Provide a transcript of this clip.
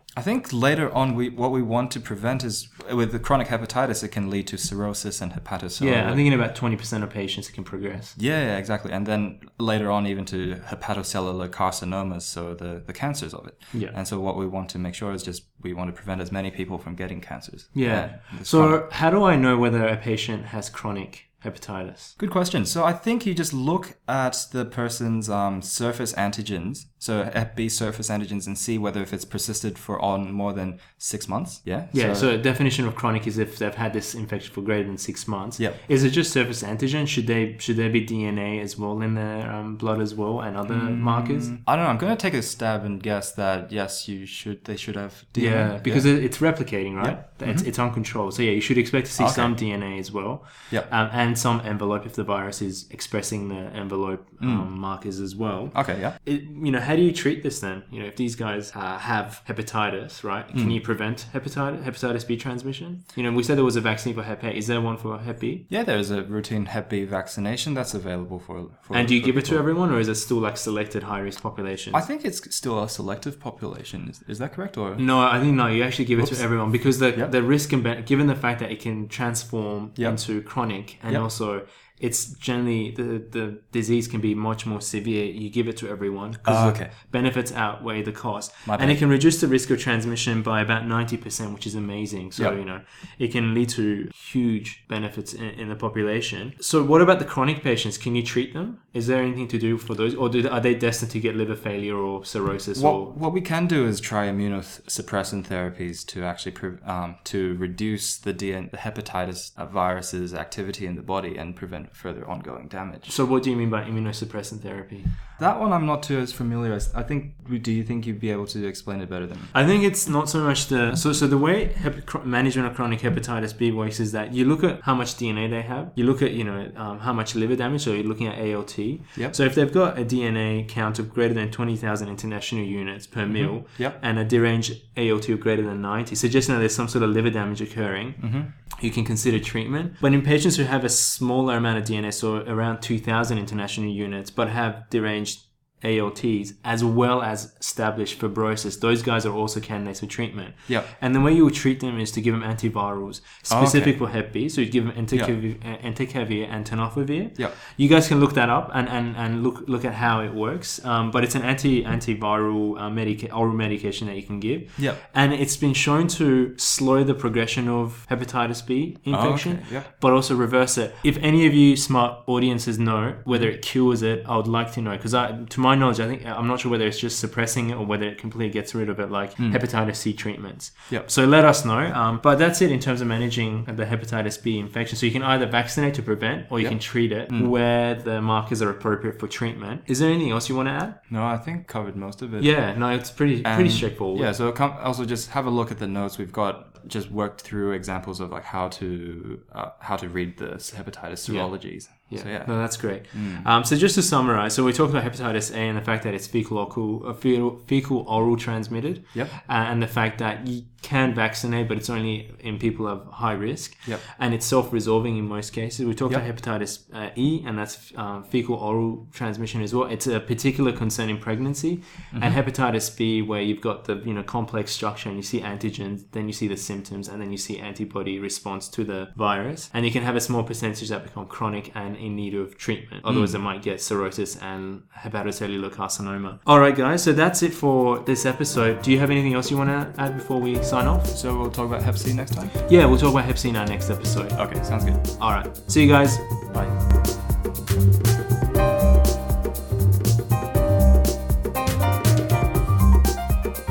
I think later on, we what we want to prevent is with the chronic hepatitis, it can lead to cirrhosis and hepatocellular. Yeah, I'm thinking about 20% of patients can progress. Yeah, yeah, exactly. And then later on, even to hepatocellular carcinomas, so the, the cancers of it. Yeah. And so what we want to make sure is just we want to prevent as many people from getting cancers. Yeah. it's so, chronic. how do I know whether a patient has chronic hepatitis? Good question. So I think you just look at the person's um, surface antigens, so Hep B surface antigens, and see whether if it's persisted for on more than six months. Yeah. Yeah, so, definition of chronic is if they've had this infection for greater than six months. Yep. Is it just surface antigen? Should they should there be DNA as well in their um, blood as well and other markers? I don't know. I'm gonna take a stab and guess that yes, you should. They should have DNA. Yeah, because it it's replicating, right? It's, it's uncontrolled. So yeah, you should expect to see Okay. some DNA as well, Yep. um, and some envelope if the virus is expressing the envelope um, markers as well. okay. Yeah. It, you know, how do you treat this then? You know, if these guys uh, have hepatitis, right? Can you prevent hepatitis hepatitis B transmission? You know, we said there was a vaccine for Hep A. Is there one for Hep B? Yeah, there is a routine Hep B vaccination that's available for. for And do you for give it to people. everyone, or is it still like selected high risk populations? I think it's still a selective population. Is, is that correct? Or No, I think no. You actually give it to everyone because the Yep. the risk and ben- given the fact that it can transform Yep. into chronic and Yep. also it's generally the the disease can be much more severe. You give it to everyone Ah, the okay. benefits outweigh the cost, My and it can reduce the risk of transmission by about ninety percent, which is amazing. So Yep. you know it can lead to huge benefits in, in the population. So what about the chronic patients? Can you treat them? Is there anything to do for those, or do, are they destined to get liver failure or cirrhosis? or what, what we can do is try immunosuppressant therapies to actually pre- um, to reduce the, DN- the hepatitis uh, virus's activity in the body and prevent further ongoing damage. so what do you mean by immunosuppressant therapy? That one I'm not too as familiar as. I think. Do you think you'd be able to explain it better than me? I think it's not so much the so so the way hep, chr- management of chronic hepatitis B works is that you look at how much DNA they have, you look at you know um, how much liver damage, so you're looking at ALT. Yep. So if they've got a DNA count of greater than twenty thousand international units per mil, Mm-hmm. Yep. and a deranged ALT of greater than ninety, suggesting that there's some sort of liver damage occurring, Mm-hmm. you can consider treatment. But in patients who have a smaller amount of DNA, so around two thousand international units, but have deranged ALTs as well as established fibrosis. Those guys are also candidates for treatment. Yep. And the way you would treat them is to give them antivirals specific Okay. for Hep B. So you'd give them entecavir, uh, entecavir and tenofovir. Yep. You guys can look that up and, and, and look look at how it works. Um, but it's an anti antiviral uh, medica- oral medication that you can give. Yep. And it's been shown to slow the progression of hepatitis B infection Oh, okay, yeah. but also reverse it. If any of you smart audiences know whether it cures it, I would like to know because I, to my knowledge, I think I'm not sure whether it's just suppressing it or whether it completely gets rid of it, like hepatitis C treatments. Hmm. Yep. So let us know. Um, but that's it in terms of managing the hepatitis B infection. So you can either vaccinate to prevent or you can treat it Hmm. where the markers are appropriate for treatment. Is there anything else you want to add? No, I think covered most of it. Yeah, no, it's pretty pretty And, straightforward. Yeah, so come, also just have a look at the notes. We've got just worked through examples of like how to uh, how to read the hepatitis serologies. Yeah. So, yeah. Mm. No, that's great. Um, so just to summarize, so we talked about hepatitis A and the fact that it's fecal oral, uh, fecal, fecal oral transmitted. Yep. Uh, and the fact that you can vaccinate, but it's only in people of high risk. Yep. And it's self-resolving in most cases. We talked Yep. about hepatitis uh, E, and that's um, fecal oral transmission as well. It's a particular concern in pregnancy, Mm-hmm. and hepatitis B, where you've got the you know complex structure, and you see antigens, then you see the symptoms, and then you see antibody response to the virus, and you can have a small percentage that become chronic and in need of treatment. Otherwise, they might get cirrhosis and hepatocellular carcinoma. All right, guys. So that's it for this episode. Do you have anything else you want to add before we sign off? So we'll talk about Hep C next time. Yeah, we'll talk about Hep C in our next episode. Okay, sounds good. All right. See you guys. Bye.